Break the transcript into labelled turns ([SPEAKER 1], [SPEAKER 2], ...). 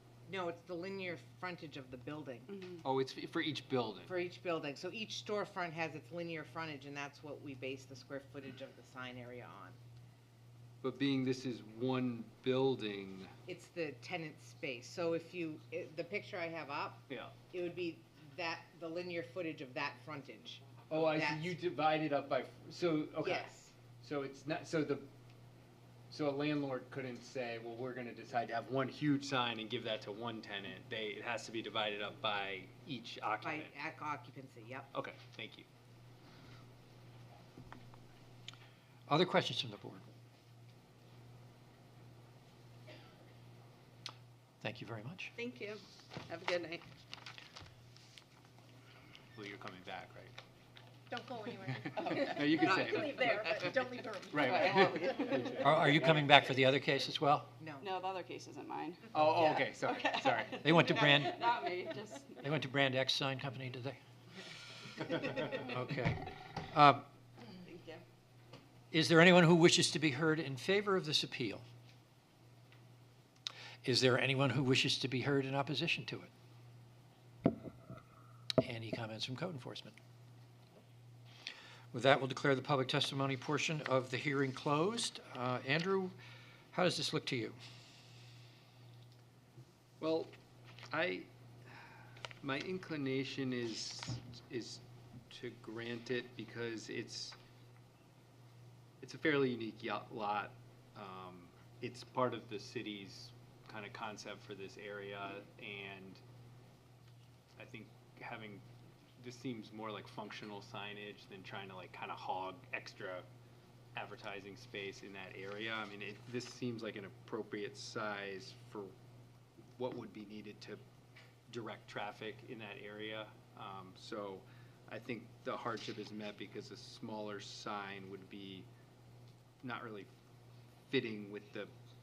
[SPEAKER 1] No, it's the linear frontage of the building
[SPEAKER 2] Mm-hmm.
[SPEAKER 3] Oh, it's for each building?
[SPEAKER 1] for each building. So each storefront has its linear frontage, and that's what we base the square footage of the sign area on.
[SPEAKER 3] But being this is one building.
[SPEAKER 1] It's the tenant space. So if you, i- the picture I have up,
[SPEAKER 3] Yeah.
[SPEAKER 1] it would be that, the linear footage of that frontage.
[SPEAKER 3] Oh, I see,
[SPEAKER 1] That's-
[SPEAKER 3] you divide it up by, so, okay.
[SPEAKER 1] Yes.
[SPEAKER 3] So it's not, so the, so a landlord couldn't say, well, we're gonna decide to have one huge sign and give that to one tenant. They, it has to be divided up by each
[SPEAKER 1] By e-
[SPEAKER 3] occupant.
[SPEAKER 1] ac- occupancy, yep.
[SPEAKER 3] Okay, thank you.
[SPEAKER 4] Other questions from the board? Thank you very much.
[SPEAKER 2] Thank you. Have a good night.
[SPEAKER 3] Well, you're coming back, right?
[SPEAKER 5] Don't go anywhere.
[SPEAKER 3] No, you can
[SPEAKER 5] Not
[SPEAKER 3] say.
[SPEAKER 5] to leave there, but don't leave the room.
[SPEAKER 3] Right, right.
[SPEAKER 4] Are, are you coming back for the other case as well?
[SPEAKER 1] No.
[SPEAKER 2] No, the other case isn't mine.
[SPEAKER 3] Oh, oh,
[SPEAKER 1] Yeah.
[SPEAKER 3] okay, sorry, sorry.
[SPEAKER 4] They went to
[SPEAKER 2] No,
[SPEAKER 4] Brand,
[SPEAKER 2] Not me, just,
[SPEAKER 4] they went to Brand X Sign Company, did they? Okay. Uh,
[SPEAKER 2] thank you.
[SPEAKER 4] Is there anyone who wishes to be heard in favor of this appeal? Is there anyone who wishes to be heard in opposition to it? Any comments from code enforcement? With that, we'll declare the public testimony portion of the hearing closed. Uh, Andrew, how does this look to you?
[SPEAKER 3] Well, I, my inclination is, is to grant it because it's, it's a fairly unique yacht lot. Um, It's part of the city's kind of concept for this area and I think having, this seems more like functional signage than trying to like kind of hog extra advertising space in that area. I mean, it, this seems like an appropriate size for what would be needed to direct traffic in that area. Um, So I think the hardship is met because a smaller sign would be not really fitting with the